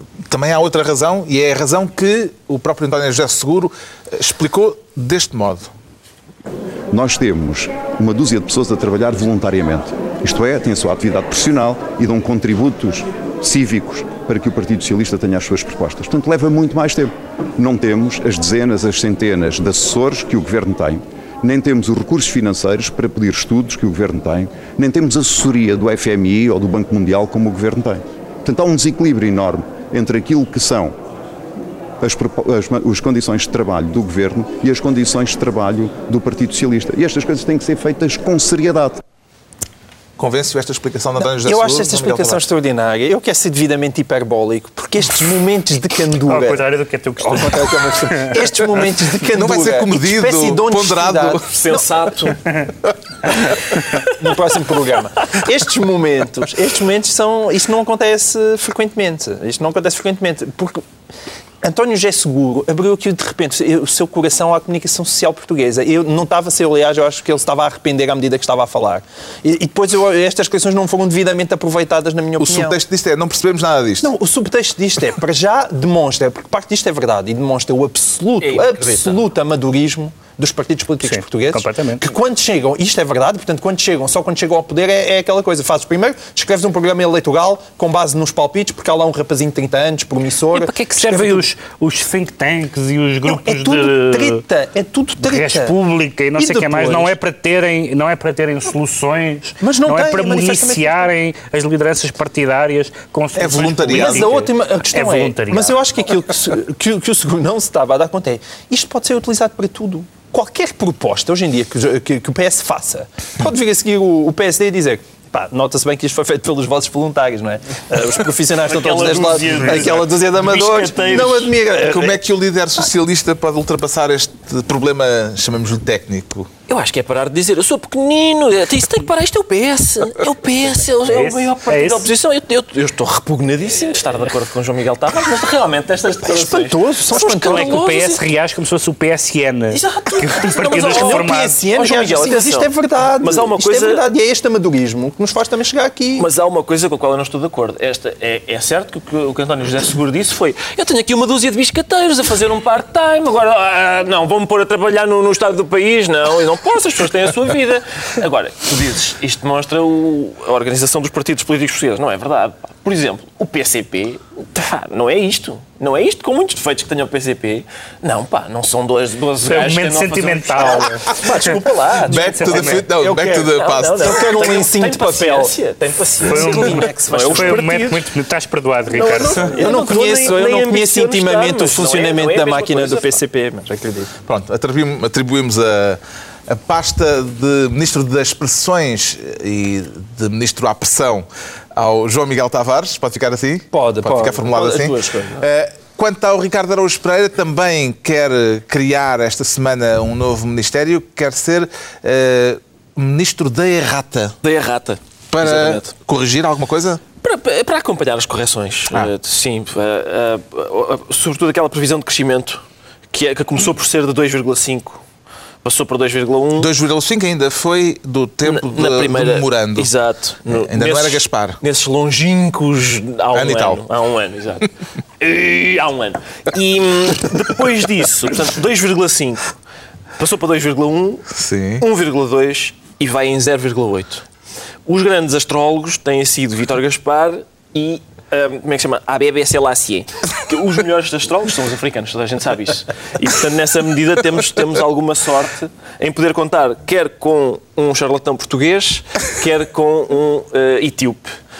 Também há outra razão, e é a razão que o próprio António José Seguro explicou deste modo. Nós temos uma dúzia de pessoas a trabalhar voluntariamente. Isto é, têm a sua atividade profissional e dão contributos cívicos para que o Partido Socialista tenha as suas propostas. Portanto, leva muito mais tempo. Não temos as dezenas, as centenas de assessores que o Governo tem, nem temos os recursos financeiros para pedir estudos que o Governo tem, nem temos assessoria do FMI ou do Banco Mundial como o Governo tem. Portanto, há um desequilíbrio enorme entre aquilo que são as, as, as, condições de trabalho do Governo e as condições de trabalho do Partido Socialista. E estas coisas têm que ser feitas com seriedade. Convence-o esta explicação da António José Eu acho esta explicação extraordinária. Eu quero ser devidamente hiperbólico, porque estes momentos de candura... Ao contrário do que é teu costume. estes momentos de candura... Não vai ser comedido, ponderado, sensato... no próximo programa. Estes momentos, estes momentos são... Isto não acontece frequentemente. Isto não acontece frequentemente, porque António José Seguro abriu aqui de repente o seu coração à comunicação social portuguesa. Eu não estava a ser, aliás, eu acho que ele estava a arrepender à medida que estava a falar. E, e depois eu, estas questões não foram devidamente aproveitadas, na minha o opinião. O subtexto disto é, não percebemos nada disto. Não, o subtexto disto é, para já demonstra, porque parte disto é verdade, e demonstra o absoluto, absoluto amadorismo dos partidos políticos Sim, portugueses. completamente. Que quando chegam, isto é verdade, portanto, quando chegam, só quando chegam ao poder é, é aquela coisa. Fazes primeiro, escreves um programa eleitoral com base nos palpites, porque há lá um rapazinho de 30 anos, promissor. E para que é que servem os, os think tanks e os Não, grupos é tudo de... treta, é tudo de treta. República e não E sei o que mais, depois? não é para terem, não é para terem soluções, Mas não é tem, para é manifestamente municiarem as lideranças partidárias com soluções voluntariado. Mas a última a questão é é, mas eu acho que aquilo que, se- que, o- que o seguro não se estava a dar conta é isto pode ser utilizado para tudo. Qualquer proposta hoje em dia que, que- que o PS faça, pode vir a seguir o, o PSD e dizer. Pá, nota-se bem que isto foi feito pelos vossos voluntários, não é? Eh, Os profissionais estão todos deste lado, de- aquela dúzia de amadores, não admira. Como é que o líder socialista pode ultrapassar este problema, chamamos-lhe técnico? Eu acho que é parar de dizer, eu sou pequenino, isso tem que parar, isto é o PS, é o PS, é o, é o maior É partido esse? da oposição. Eu, eu- eu estou repugnadíssimo de estar de acordo com João Miguel Tavares, mas realmente estas declarações... espantoso, são Como é que o PS reage como se fosse o PSN? Exato. Que um Não, mas partido ao- ao reformado. PSN, Ó, João Miguel, assim, mas isto é verdade. Mas há uma Isto coisa- é verdade e é este amadorismo que nos faz também chegar aqui. Mas há uma coisa com a qual eu não estou de acordo. Esta, é, é certo que o que o que António José Seguro disse foi eu tenho aqui uma dúzia de biscateiros a fazer um part-time, agora ah, não, vão-me pôr a trabalhar no, no estado do país, não, eu não posso, as pessoas têm a sua vida. Agora, tu dizes, isto demonstra o- a organização dos partidos políticos portugueses. Não é verdade. Por exemplo, o PCP, pá, não é isto. Não é isto, com muitos defeitos que tenha o PCP. Não, pá, não são 12, 12 É um momento um- sentimental. Pá, desculpa lá. Back to the, fit, não, Eu back to quero- the past. Eu quero um lencinho de papel. paciência, Tenho paciência. Foi um, Kleenex, mas foi um momento muito... Estás perdoado, Ricardo. Eu não conheço, nem- eu não conheço intimamente o é- funcionamento é da máquina do. PCP, mas acredito. Pronto, atribuímos, atribuímos a, a pasta de Ministro das Expressões e de Ministro à Pressão ao João Miguel Tavares. Pode ficar assim? Pode, pode. ficar formulado Pode, as assim? duas coisas. Eh, Quanto ao Ricardo Araújo Pereira, também quer criar esta semana um novo ministério, quer ser eh, Ministro da Errata. Da errata. Para Exatamente. corrigir alguma coisa? Para, para acompanhar as correções. Ah. Eh, sim, eh, eh, sobretudo aquela previsão de crescimento que, é- que começou por ser de 2,5, passou para 2,1. 2,5 ainda foi do tempo na, na de- primeira, do memorando. Exato. No- Ainda não era Gaspar. Nesses longínquos há um Ano ano. Há um ano, exato. E há um ano. E hum, depois disso, portanto, 2,5 passou para 2,1, Sim. 1,2 e vai em 0,8. Os grandes astrólogos têm sido Vítor Gaspar e. hum, como é que se chama? ABB Selassie. Os melhores astrólogos são os africanos, toda a gente sabe isso. E, portanto, nessa medida temos, temos alguma sorte em poder contar quer com um charlatão português, quer com um eh, etíope.